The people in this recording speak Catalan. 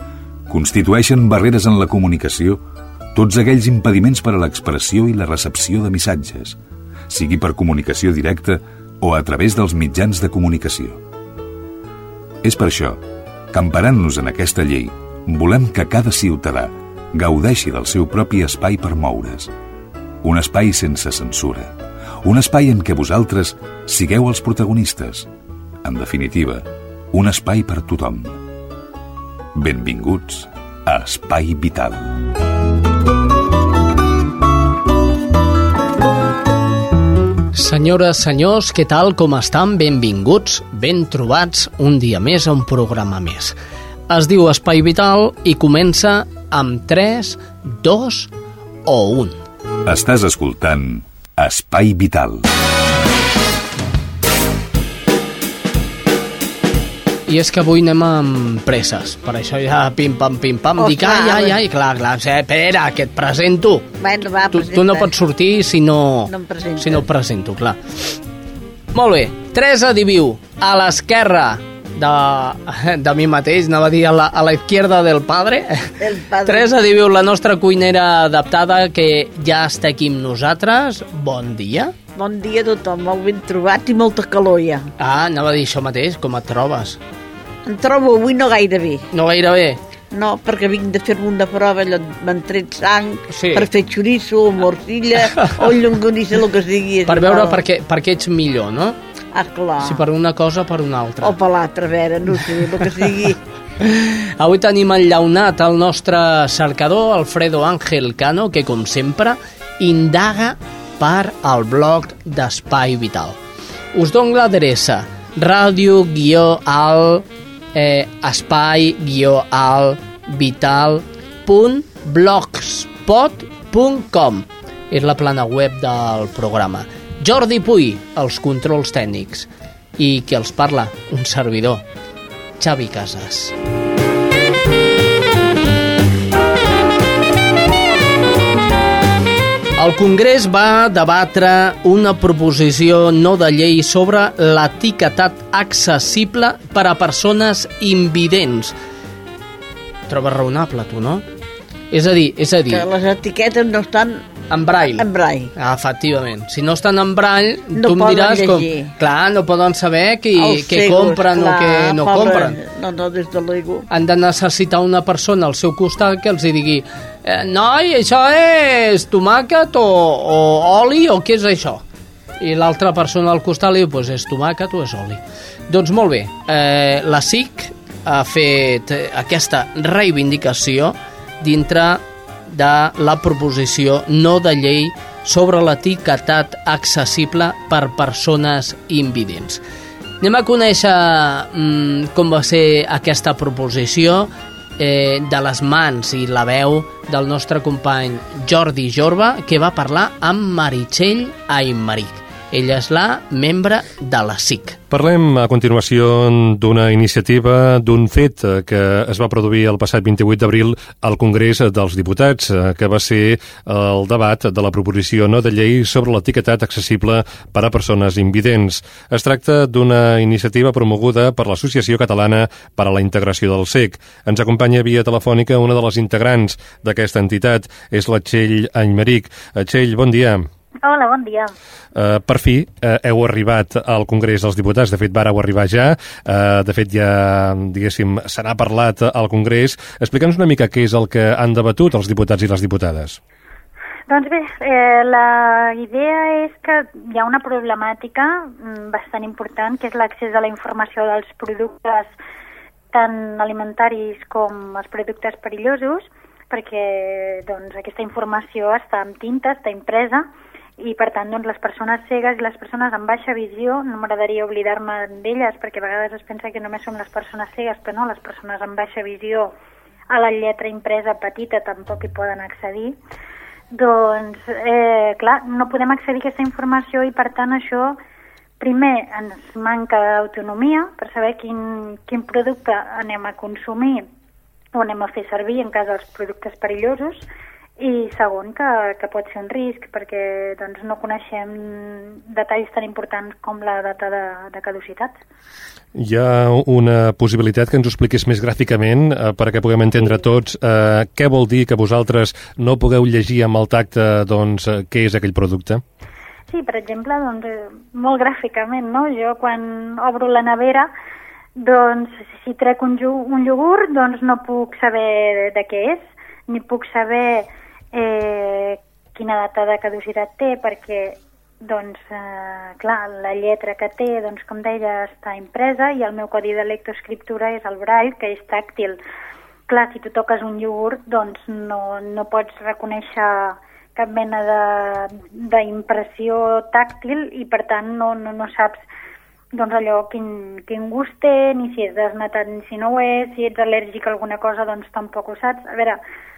constitueixen barreres en la comunicació tots aquells impediments per a l'expressió i la recepció de missatges, sigui per comunicació directa o a través dels mitjans de comunicació. És per això que, emparant-nos en aquesta llei, volem que cada ciutadà gaudeixi del seu propi espai per moure's. Un espai sense censura. Un espai en què vosaltres sigueu els protagonistes. En definitiva, un espai per tothom. Benvinguts a Espai Vital. Senyores, senyors, què tal, com estan? Benvinguts, ben trobats un dia més a un programa més. Es diu Espai Vital i comença amb 3, 2 o 1. Estàs escoltant Espai Vital. I és que avui anem amb presses, per això ja pim-pam, pim-pam, Oh, dic, ai, ai, ai, clar, clar, sí, espera, que et presento. Bueno, va, Tu, tu no pots sortir si no, No si no presento, clar. Molt bé, Teresa Diviu, a l'esquerra de, de mi mateix, anava a dir a la, a la izquierda del padre. Del padre. Teresa Diviu, la nostra cuinera adaptada, que ja està aquí amb nosaltres. Bon dia. Bon dia a tothom, molt ben trobat i molta calor ja. Ah, anava a dir això mateix, com et trobes? Em trobo avui no gaire bé. No gaire bé. No, perquè vinc de fer-me una prova, allò m'han tret sang Sí. per fer xoriço o morcilla o llonganissa, el que sigui. Per veure igual. per què, per què ets millor, no? Ah, clar. Si per una cosa o per una altra. O per l'altra, a veure, no sé, el que sigui. Avui tenim enllaunat el nostre cercador, Alfredo Ángel Cano, que, com sempre, indaga per al blog d'Espai Vital. Us dono l'adreça radio-al eh, espai-al vital.blogspot.com és la plana web del programa. Jordi Puy, els controls tècnics. I que els parla, un servidor, Xavi Casas. El Congrés va debatre una proposició no de llei sobre l'etiquetat accessible per a persones invidents. Trobes raonable, tu, no? És a dir, és a dir, Que les etiquetes no estan en braille. en braille. Ah, efectivament. Si no estan en braille, No tu em diràs com... llegir. Clar, no poden saber qui, Els què cegos, compren clar, o què no pobre- compren. No, no, des de l'ego. Han de necessitar una persona al seu costat que els hi digui eh, noi, això és tomàquet o, o oli o què és això? I l'altra persona al costat li diu, pues és tomàquet o és oli. Doncs molt bé, eh, la SIC ha fet aquesta reivindicació dintre de la proposició no de llei sobre l'etiquetat accessible per persones invidents. Anem a conèixer mm, com va ser aquesta proposició eh, de les mans i la veu del nostre company Jordi Jorba, que va parlar amb Meritxell Aymeric. Ella és la membre de la SIC. Parlem a continuació d'una iniciativa, d'un fet que es va produir el passat 28 d'abril al Congrés dels Diputats, que va ser el debat de la proposició no de llei sobre l'etiquetat accessible per a persones invidents. Es tracta d'una iniciativa promoguda per l'Associació Catalana per a la Integració del SEC. Ens acompanya via telefònica una de les integrants d'aquesta entitat, és la Txell Aymeric. Eh, Txell, bon dia. Hola, bon dia. Uh, per fi uh, heu arribat al Congrés dels Diputats, de fet vareu arribar ja, uh, de fet ja, diguéssim, se n'ha parlat al Congrés. Explica'ns una mica què és el que han debatut els diputats i les diputades. Doncs bé, eh, la idea és que hi ha una problemàtica mm, bastant important, que és l'accés a la informació dels productes tant alimentaris com els productes perillosos, perquè doncs, aquesta informació està amb tinta, està impresa, i per tant doncs, les persones cegues i les persones amb baixa visió, no m'agradaria oblidar-me d'elles perquè a vegades es pensa que només són les persones cegues, però no, les persones amb baixa visió a la lletra impresa petita tampoc hi poden accedir, doncs, eh, clar, no podem accedir a aquesta informació i per tant això primer ens manca d'autonomia per saber quin, quin producte anem a consumir o anem a fer servir en cas dels productes perillosos i segon, que, que pot ser un risc perquè doncs, no coneixem detalls tan importants com la data de, de caducitat. Hi ha una possibilitat que ens ho expliquis més gràficament eh, perquè puguem entendre tots eh, què vol dir que vosaltres no pugueu llegir amb el tacte doncs, eh, què és aquell producte? Sí, per exemple, doncs, eh, molt gràficament, no? Jo quan obro la nevera, doncs si trec un, un iogurt, doncs no puc saber de, de què és, ni puc saber eh, quina data de caducitat té, perquè doncs, eh, clar, la lletra que té, doncs, com deia, està impresa i el meu codi de lectoescriptura és el braille, que és tàctil. Clar, si tu toques un iogurt, doncs no, no pots reconèixer cap mena d'impressió tàctil i per tant no, no, no saps doncs allò quin, quin gust té, ni si és desnatat ni si no ho és, si ets al·lèrgic a alguna cosa doncs tampoc ho saps. A veure,